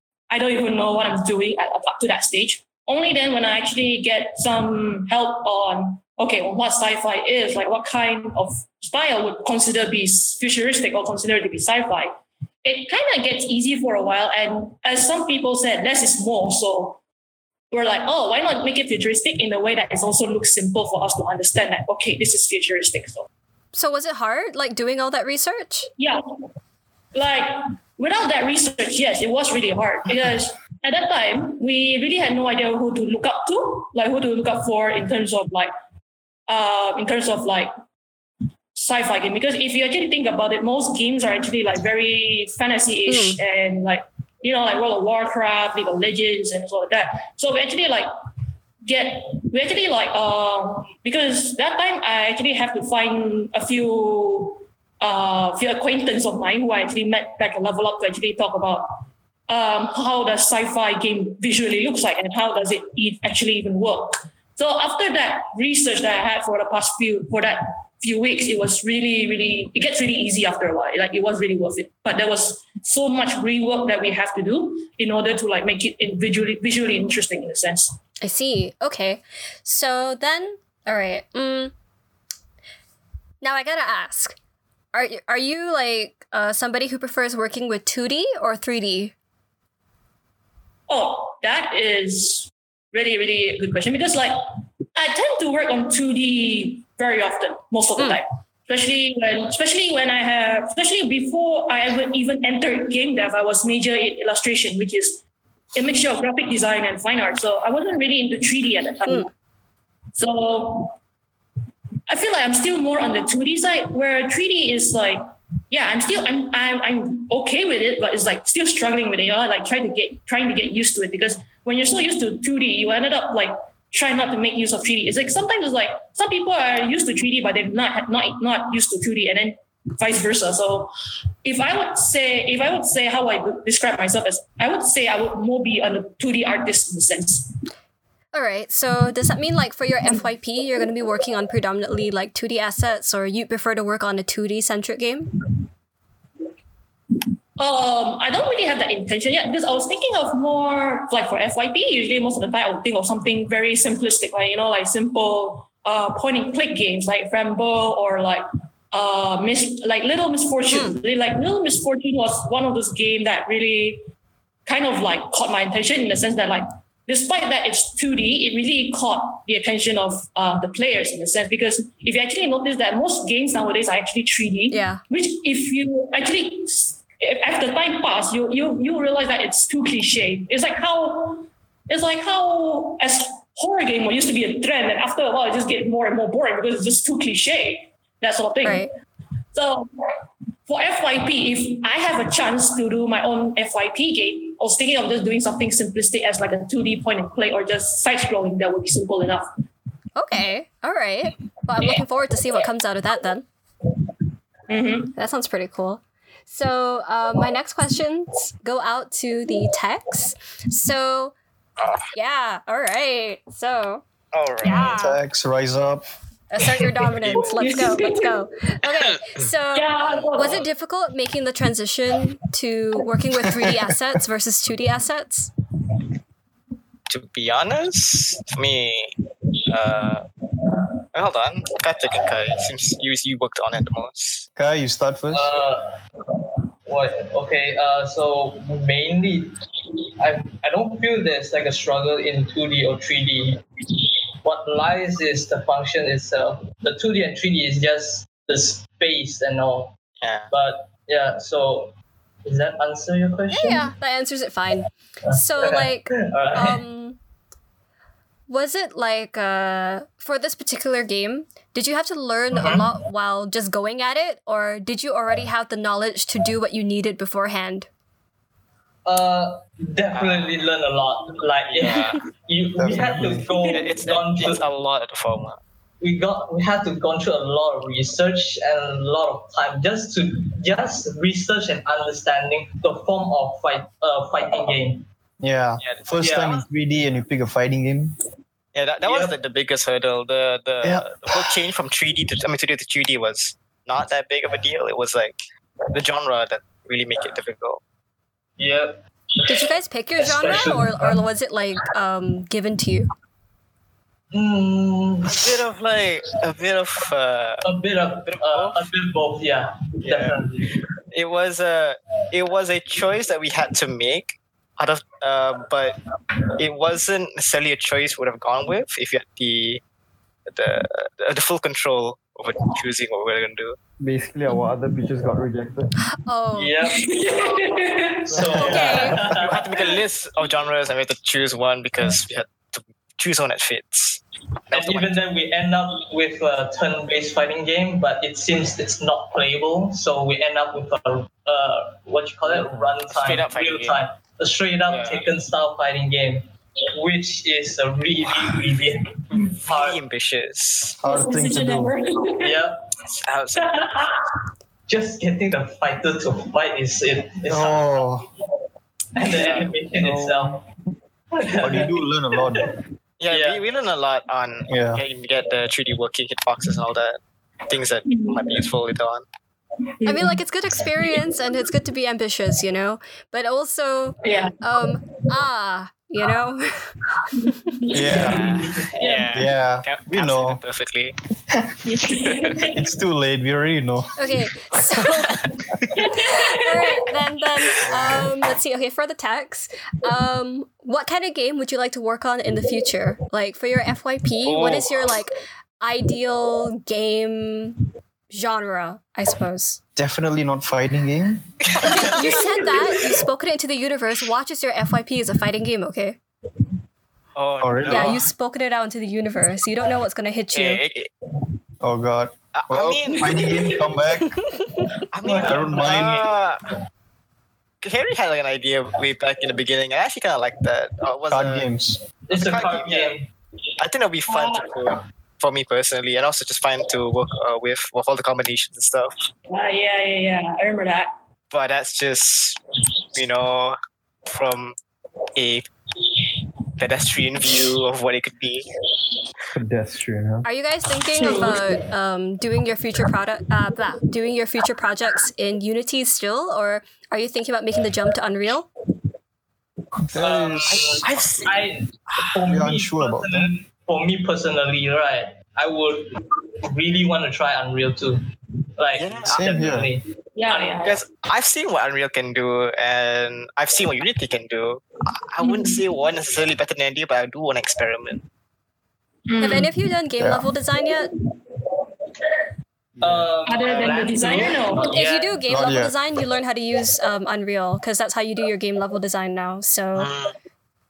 I don't even know what I'm doing at, up up to that stage. Only then when I actually get some help on okay on what sci-fi is, like what kind of style would consider be futuristic or considered to be sci-fi it kind of gets easy for a while. And as some people said, less is more. So we're like, oh, why not make it futuristic in a way that it also looks simple for us to understand that, okay, this is futuristic. So So was it hard, like doing all that research? yeah, like without that research, yes, it was really hard because at that time we really had no idea who to look up to, like who to look up for in terms of like, uh, in terms of like sci-fi game. Because if you actually think about it, most games are actually like very fantasy-ish and like you know like World of Warcraft, League of Legends, and all of that. So we actually like get we actually like um because that time I actually have to find a few uh, few acquaintance of mine who I actually met back at Level Up to actually talk about um, how does sci-fi game visually looks like and how does it e- actually even work. So after that research that I had for the past few for that few weeks, it was really really it gets really easy after a while. Like it was really worth it. But there was so much rework that we have to do in order to like make it in visually visually interesting in a sense. I see. Okay. So then, all right. Mm, now I gotta ask: Are you, are you like uh, somebody who prefers working with two D or three D? Oh, that is really, really a good question because, like, I tend to work on 2D very often, most of the Mm. time. Especially when, especially when I have, especially before I ever even entered game dev, I was major in illustration, which is a mixture of graphic design and fine art. So I wasn't really into 3D at that time. So I feel like I'm still more on the 2D side, where 3D is like, yeah, I'm still I'm I'm, I'm okay with it, but it's like still struggling with it. You know, like trying to get trying to get used to it because when you're so used to 2D, you ended up like trying not to make use of 3D. It's like sometimes it's like some people are used to 3D, but they've not had not not used to 2D, and then vice versa. So if I would say if I would say how I would describe myself as I would say I would more be a 2D artist in the sense. All right. So does that mean like for your FYP, you're gonna be working on predominantly like two D assets, or you prefer to work on a two D centric game? Um, I don't really have that intention yet because I was thinking of more like for FYP. Usually, most of the time, I would think of something very simplistic, like you know, like simple uh, point and click games like Rambo or like uh, Miss, like Little Misfortune. Really, Like Little Misfortune was one of those games that really kind of like caught my attention in the sense that like despite that it's 2D, it really caught the attention of uh, the players in a sense because if you actually notice that most games nowadays are actually 3D Yeah. which if you actually if after time pass you you you realize that it's too cliche it's like how it's like how as horror game what used to be a trend and after a while it just get more and more boring because it's just too cliche that sort of thing Right. so for fyp if i have a chance to do my own fyp game i was thinking of just doing something simplistic as like a 2d point and play or just side scrolling that would be simple enough Um, Okay. All right. Well, I'm looking forward to see what comes out of that then. Mhm. That sounds pretty cool. So uh, my next questions go out to the techs. So yeah, all right. So All right. yeah, Attacks, rise up. assert your dominance. Let's go. Let's go. Okay. So yeah was it difficult making the transition to working with 3D assets versus 2D assets? to be honest, for me, uh, hold on, Karthik and Kai, seems you you worked on it the most. Kai, you start first. Uh, what? Okay. Uh, so mainly, I I don't feel there's like a struggle in 2D or 3D. What lies is the function itself. The 2D and 3D is just the space and all. Yeah, But yeah, so Does that answer your question? Yeah, that answers it fine. So like Alright. um was it like uh for this particular game, did you have to learn a Mhm. lot while just going at it or did you already have the knowledge to do what you needed beforehand? Uh, definitely learn a lot. Like yeah, Yeah. you, we had to go It- it's, down not, to it's a lot of the format. we got we had to go through a lot of research and a lot of time just to just research and understanding the form of fight uh, fighting game. Yeah. Yeah, First Yeah. time in 3D and you pick a fighting game. yeah that, that was Yep. the, the biggest hurdle. The the, Yeah. the whole change from 3D to I mean 2D to 3D was not that big of a deal. It was like the genre that really make it difficult. Yep. Did you guys pick your genre Especially- or, or was it like um given to you? Mm, A bit of like a bit of uh, a bit of Bit of uh, a bit of both. Yeah, Yeah. definitely. it was a it was a choice that we had to make out of uh, but it wasn't necessarily a choice we would have gone with if you had the the the, the full control over choosing what we we're gonna do. Basically, our other pitches got rejected. Oh. Yep. So Okay. We uh, had to make a list of genres and we had to choose one because we had to choose one that fits. And That was the one. even then, we end up with a turn-based fighting game, but it seems it's not playable. So we end up with a uh, what you call it, Straight runtime, up fighting real time, a straight up Yeah. Taken style fighting game, which is a really really Really hard. ambitious. Hard thing to do. Yeah, I was like, just getting the fighter to fight is it. It's hard. Oh, And the animation No. itself. but you do learn a lot. yeah, Yeah. We, we learn a lot on Yeah. getting get the 3D working hitboxes and all that. Things that might be useful later on. I mean like it's good experience and it's good to be ambitious, you know? But also yeah. um ah, you know? Yeah. Yeah. Yeah. Cap- We captured know. it Perfectly. Uh, It's too late. We already know. Okay, so Alright, then then um let's see. Okay, for the text, um, what kind of game would you like to work on in the future? Like for your FYP, what is your like ideal game genre? I suppose Definitely not fighting game. you said that you spoke it into the universe. Watch as your FYP is a fighting game. Okay, Oh, Oh, really? yeah, you've spoken it out into the universe. You don't know what's gonna hit you. Okay, it- Oh god. I, I Well, mean, fighting game, come back. I mean, I don't mind. Uh, Harry had like an idea way back in the beginning. I actually kind of like that. Uh, it was Card a- games. It's a Card card game. game. I think it'll be fun to do for me personally, and also just fun to work uh, with with all the combinations and stuff. Uh, yeah, yeah, yeah. I remember that. But that's just you know from a pedestrian view of what it could be. Pedestrian, huh? Are you guys thinking about um, doing your future product, uh, blah, doing your future projects in Unity still, or are you thinking about making the jump to Unreal? Um, That Uh, is, I've seen, I for We're me unsure about that. person- For me personally, right, I would really want to try Unreal too. Like Yeah, same here. definitely. Yeah, yeah. because I've seen what Unreal can do, and I've seen what Unity can do. I, I wouldn't say one necessarily better than the other, but I do want to experiment. Have any of you done game Yeah. level design yet? Um, Other than the designer, no. If you do game Not level yet. design, you learn how to use um, Unreal because that's how you do your game level design now. So Mm,